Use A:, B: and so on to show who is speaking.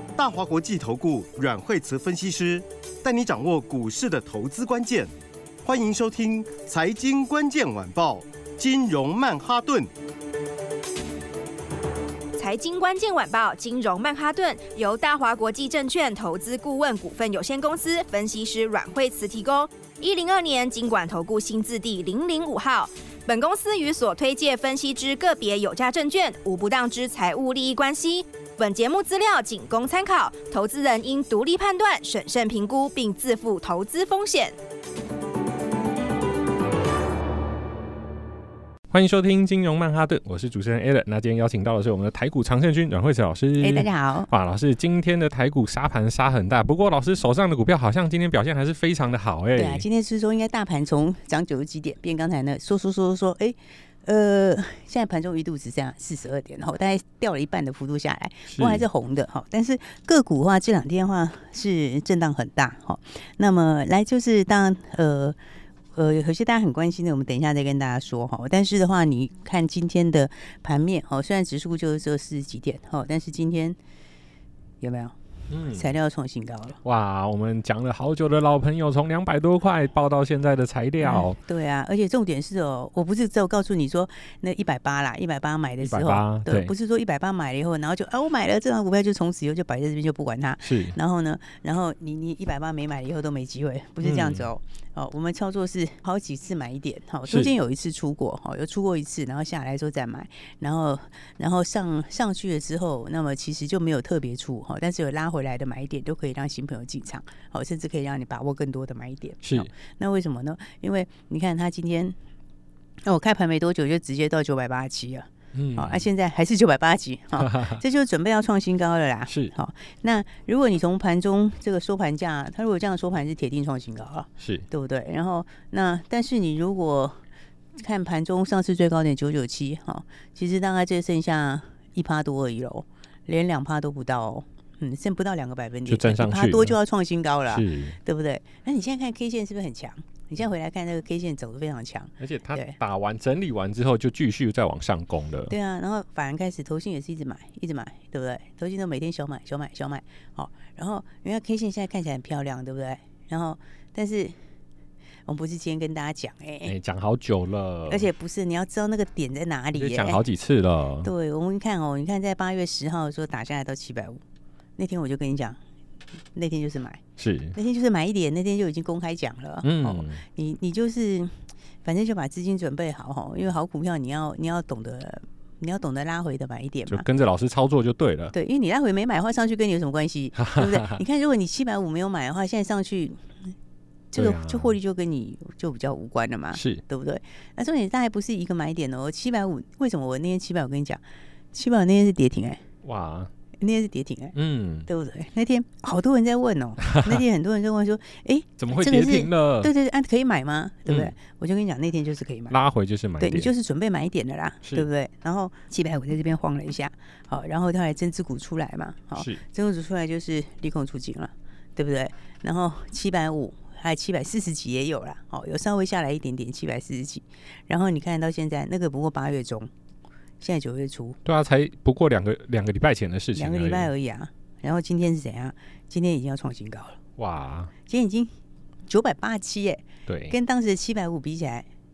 A: 大华国际投顾阮惠慈分析师带你掌握股市的投资关键。欢迎收听《财经关键晚报》，金融曼哈顿。
B: 财经关键晚报，金融曼哈顿由大华国际证券投资顾问股份有限公司分析师阮惠慈提供。一零二年经管投顾新字第零零五号。本公司与所推介分析之个别有价证券无不当之财务利益关系。本节目资料仅供参考，投资人应独立判断、审慎评估，并自负投资风险。
C: 欢迎收听金融曼哈顿，我是主持人 Alan。那今天邀请到的是我们的台股常胜军阮慧慈老师。
D: 哎、大家好。
C: 哇，老师，今天的台股杀盘杀很大，不过老师手上的股票好像今天表现还是非常的好哎、
D: 对啊，今天是说应该大盘从涨九十几点变刚才那说说说说，哎、呃，现在盘中一度只这样四十二点，然后大概掉了一半的幅度下来，不过还是红的哈。哦但是个股的话，这两天的话是震荡很大哈。那么来就是当呃呃，有些大家很关心的，我们等一下再跟大家说哈。但是的话，你看今天的盘面哦，虽然指数就只有四十几点哦，但是今天有没有
C: 嗯，
D: 材料创新高了？
C: 哇，我们讲了好久的老朋友，从两百多块报到现在的材料
D: 对啊，而且重点是哦，我不是只有告诉你说那一百八啦，一百八买的时候
C: 180，对
D: 不是说一百八买了以后，然后就啊我买了这张股票就从此以后就摆在这边就不管它，
C: 是
D: 然后呢，然后你你一百八没买了以后都没机会，不是这样子哦。哦，我们操作是好几次买一点，好、
C: 是
D: 中间有一次出过，好、有出过一次，然后下来之后再买，然后然后上上去了之后，那么其实就没有特别出，哦好、但是有拉回来的买一点都可以让新朋友进场，好、甚至可以让你把握更多的买一点。哦
C: 是
D: 好那为什么呢？因为你看它今天，那、我开盘没多久就直接到九百八十七了，
C: 嗯
D: 好、啊，现在还是九百八十几，好、 这就准备要创新高了啦。
C: 是
D: 好、那如果你从盘中这个收盘价，它如果这样收盘是铁定创新高了，
C: 是
D: 对不对？然后那但是你如果看盘中上次最高点九九七，哈，其实大概就剩下一趴多而已喽，连两趴都不到哦，嗯，剩不到两个百分点，
C: 就站上去
D: 趴多
C: 了
D: 就要创新高了啊，
C: 是，
D: 对不对？那你现在看 K 线是不是很强？你现在回来看那个 K 线走的非常强，
C: 而且它
D: 对
C: 打完整理完之后就继续再往上攻了，
D: 对啊，然后法人开始投信也是一直买，一直买，对不对？投信都每天小买小买小买，好、然后因为 K 线现在看起来很漂亮，对不对？然后但是我们不是今天跟大家讲哎、
C: 哎、讲好久了，
D: 而且不是你要知道那个点在哪里、
C: 就
D: 耶。
C: 讲好几次了，
D: 对，我们看哦，你看在八月十号的时候打下来到七百五，那天我就跟你讲，那天就是买，
C: 是，
D: 那天就是买一点，那天就已经公开讲了，哦
C: 嗯，
D: 你你就是，反正就把资金准备好哈，因为好股票你要你要懂得你要懂得拉回的买一点
C: 就
D: 嘛。
C: 跟着老师操作就对了，
D: 对，因为你拉回没买的话，上去跟你有什么 关系，对不对？你看，如果你七百五没有买的话，现在上去，这
C: 对
D: 个、
C: 啊
D: 这获利就跟你就比较无关了嘛，
C: 是
D: 对不对？那重点大概不是一个买点哦，七百五为什么我那天七百我跟你讲，七百那天是跌停哎、
C: 哇，
D: 那天是跌停哎、
C: 嗯，
D: 对不对？那天好多人在问哦，那天很多人在 问说，
C: 嗯
D: 哎，
C: 怎么会
D: 这个
C: 跌
D: 是
C: 停了？
D: 对对对，啊，可以买吗？对不对？
C: 嗯
D: 我就跟你讲，那天就是可以买。
C: 拉回就是买
D: 对
C: 点，
D: 你就是准备买一点的啦，
C: 是
D: 对不对？然后七百五在这边晃了一下，好，然后后来增资股出来嘛，好，
C: 是
D: 增资股出来就是利空出尽了，对不对？然后七百五还有七百四十几也有啦，好，有稍微下来一点点，七百四十几。然后你看到现在那个不过八月中，现在九月初，
C: 对啊，才不过两个两个礼拜前的事情
D: 两
C: 而已，
D: 个礼拜而已啊。然后今天是怎样？今天已经要创新高了，
C: 哇，
D: 今天已经九百八七耶，
C: 对
D: 跟当时的七百五比起来，